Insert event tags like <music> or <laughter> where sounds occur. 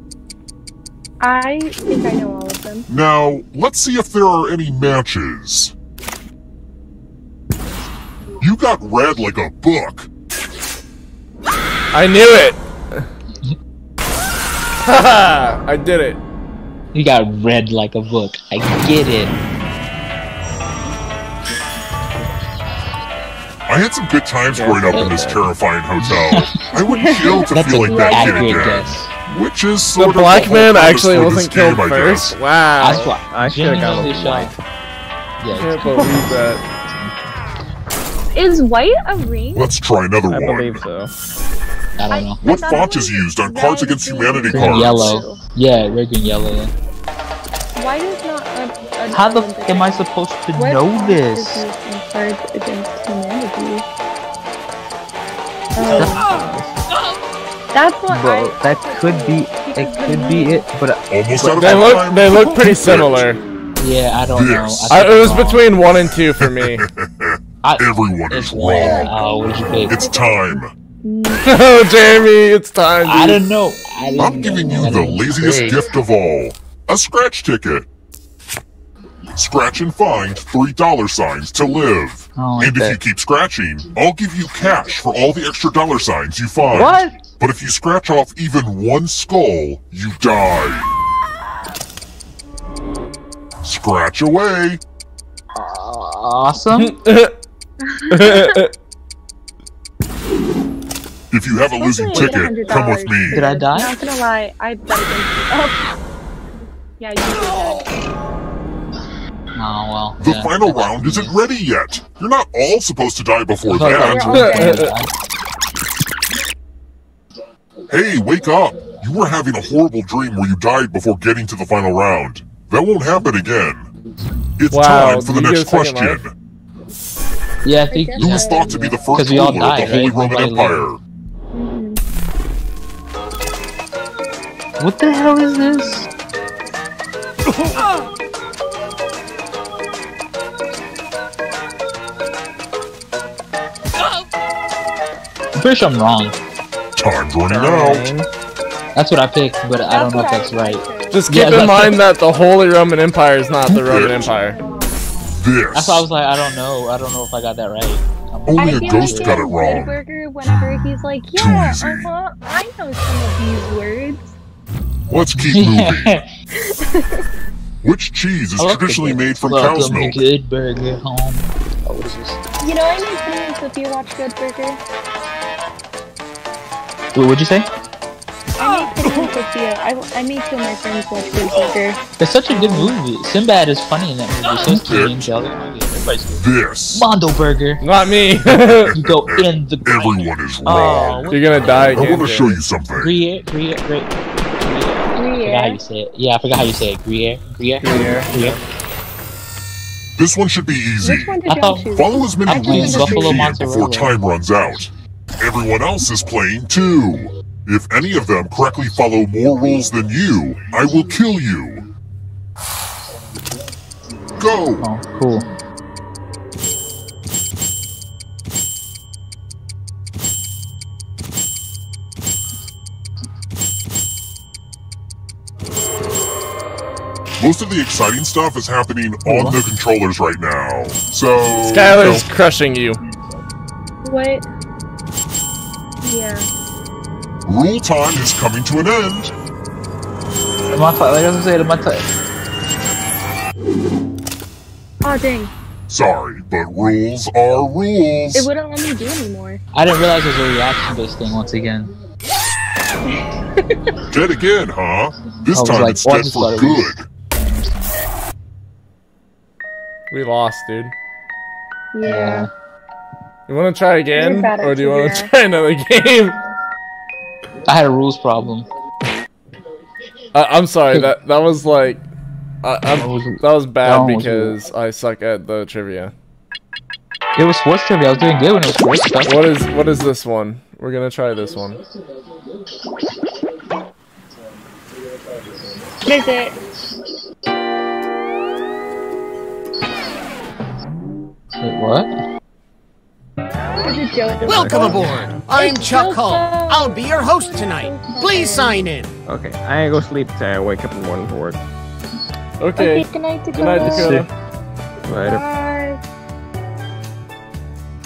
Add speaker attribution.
Speaker 1: I think I know all of them.
Speaker 2: Now, let's see if there are any matches. You got read like a book.
Speaker 3: I knew it. Haha! <laughs> <laughs> I did it.
Speaker 4: You got read like a book. I get it.
Speaker 2: I had some good times growing up in this terrifying hotel. I would <laughs> kill to feel
Speaker 4: an
Speaker 2: like that kid again.
Speaker 4: guess.
Speaker 2: Which is
Speaker 3: The
Speaker 2: sort of
Speaker 3: black
Speaker 2: whole
Speaker 3: man
Speaker 2: premise
Speaker 3: actually
Speaker 2: for
Speaker 3: wasn't
Speaker 2: this
Speaker 3: killed
Speaker 2: game, I
Speaker 3: first.
Speaker 2: guess.
Speaker 3: Wow.
Speaker 4: That's why.
Speaker 5: I should've gone with
Speaker 4: genuinely
Speaker 5: white.
Speaker 4: shocked.
Speaker 3: I
Speaker 4: Yeah.
Speaker 3: can't believe that.
Speaker 1: Is white a ring?
Speaker 2: Let's try another one.
Speaker 5: I
Speaker 2: one.
Speaker 5: believe so.
Speaker 4: I don't know.
Speaker 2: What font is used on Cards Against Humanity
Speaker 4: Green,
Speaker 2: cards?
Speaker 4: yellow. Yeah, red, green, yellow. Yeah.
Speaker 1: White is not a, a
Speaker 4: How the f am I supposed to
Speaker 1: What
Speaker 4: know this?
Speaker 1: is used in Cards Against Humanity? Oh. That's what
Speaker 5: Bro,
Speaker 1: I.
Speaker 5: that could be it could be it, but
Speaker 2: Almost out
Speaker 3: They look
Speaker 2: time.
Speaker 3: they look pretty similar.
Speaker 4: Yeah, I don't know.
Speaker 2: This.
Speaker 3: I, it was
Speaker 4: wrong.
Speaker 3: between one and two for me. <laughs>
Speaker 4: I,
Speaker 2: Everyone
Speaker 4: it's
Speaker 2: is
Speaker 4: one.
Speaker 2: wrong.
Speaker 4: Oh, what did you pick?
Speaker 2: It's time.
Speaker 3: oh, <laughs> Jamie, it's time.
Speaker 4: I
Speaker 3: dude.
Speaker 4: don't know. I
Speaker 2: I'm giving you the laziest gift of all. A scratch ticket. Scratch and find three dollar signs to live.
Speaker 4: Like
Speaker 2: and if
Speaker 4: that.
Speaker 2: you keep scratching, I'll give you cash for all the extra dollar signs you find.
Speaker 4: What?
Speaker 2: But if you scratch off even one skull, you die. Scratch away.
Speaker 4: Awesome. <laughs>
Speaker 2: If you have a losing
Speaker 1: Hopefully I
Speaker 2: ticket, come with me.
Speaker 4: Did I die?
Speaker 1: Not gonna lie, I bet against you. Oh. Yeah, you did that.
Speaker 4: Oh well.
Speaker 2: The
Speaker 4: yeah.
Speaker 2: final round isn't ready yet. You're not all supposed to die before that.
Speaker 1: We're all.
Speaker 2: Hey, wake up! You were having a horrible dream where you died before getting to the final round. That won't happen again. It's
Speaker 3: Wow,
Speaker 2: time for the next
Speaker 3: get a
Speaker 2: question.
Speaker 4: Yeah, I think.
Speaker 1: I
Speaker 2: Who was thought to be the first
Speaker 4: we all
Speaker 2: ruler of the Holy
Speaker 4: right?
Speaker 2: Roman Empire?
Speaker 4: What the hell is this? <laughs> pretty sure I'm wrong.
Speaker 2: Time's running out.
Speaker 4: That's what I picked, but I don't know if that's right.
Speaker 1: picked.
Speaker 3: Just
Speaker 4: Yeah,
Speaker 3: keep in mind that the Holy Roman Empire is not the Roman
Speaker 2: Yes.
Speaker 3: Empire.
Speaker 2: This.
Speaker 4: That's why I was like, I don't know. I don't know if I got that right.
Speaker 2: Only
Speaker 1: I
Speaker 2: a
Speaker 1: feel
Speaker 2: ghost
Speaker 1: like
Speaker 2: got it
Speaker 1: in
Speaker 2: wrong.
Speaker 1: Good Burger, whenever he's like, yeah, uh-huh, I know some of these words.
Speaker 2: Let's keep <laughs> moving. <laughs> Which cheese is traditionally made from cow's
Speaker 4: Welcome
Speaker 2: milk?
Speaker 4: Good Burger Home. Oh, this.
Speaker 1: You know, I make me and Sophia watch Good Burger.
Speaker 4: Wait, what'd you say?
Speaker 1: I make Penny and Sophia. I, I make two of my friends watch Good Burger.
Speaker 4: It's such a good movie. Sinbad is funny in that movie. So is King Jelly. Everybody's.
Speaker 2: This.
Speaker 4: Mondo Burger.
Speaker 3: Not me. <laughs>
Speaker 4: You go in the.
Speaker 2: Everyone is
Speaker 4: Oh,
Speaker 2: wrong.
Speaker 4: what-
Speaker 3: You're gonna die
Speaker 2: I want to show you something.
Speaker 4: Gruyere, Gruyere, Gruyere. I forgot how you say it. Yeah, I forgot how you say it. Gruyere, Gruyere,
Speaker 3: Gruyere.
Speaker 4: Gruyere.
Speaker 2: This one should be easy.
Speaker 1: Which one did
Speaker 4: I
Speaker 1: y'all
Speaker 4: thought- oh.
Speaker 1: choose?
Speaker 2: Follow as many
Speaker 1: I
Speaker 2: rules as you can before time runs out. Everyone else is playing too. If any of them correctly follow more rules than you, I will kill you. Go!
Speaker 4: Oh, cool.
Speaker 2: Most of the exciting stuff is happening on the controllers right now. So.
Speaker 3: Skylar's crushing you.
Speaker 1: What? Yeah.
Speaker 2: Rule time is coming to an end.
Speaker 4: My time, like I was saying, my time.
Speaker 1: Oh dang!
Speaker 2: Sorry, but rules are rules.
Speaker 1: It wouldn't let me do anymore.
Speaker 4: I didn't realize it was a reaction-based thing once again. <laughs>
Speaker 2: Dead again, huh? This time
Speaker 4: like,
Speaker 2: it's
Speaker 4: well,
Speaker 2: dead for
Speaker 4: thought
Speaker 2: good.
Speaker 3: We lost, dude.
Speaker 1: Yeah.
Speaker 3: You want to try again,
Speaker 1: You're bad at
Speaker 3: or do you want to try another game?
Speaker 4: I had a rules problem.
Speaker 3: I, I'm sorry. That that was like, I, I'm,
Speaker 4: That was-
Speaker 3: bad
Speaker 4: that one was
Speaker 3: because I suck at the trivia.
Speaker 4: It was sports trivia. I was doing good when it was sports stuff.
Speaker 3: What is what is this one? We're gonna try this one.
Speaker 1: Visit.
Speaker 4: Wait, what?
Speaker 1: Visit Joe.
Speaker 6: Welcome aboard. I'm Chuck
Speaker 1: so
Speaker 6: Hull. I'll be your host tonight. Please sign in.
Speaker 5: Okay, I ain't go sleep till I wake up in the morning for it.
Speaker 3: Okay.
Speaker 1: Okay, good night, Dakota.
Speaker 3: Good night, Dakota.
Speaker 5: Later.
Speaker 1: Bye.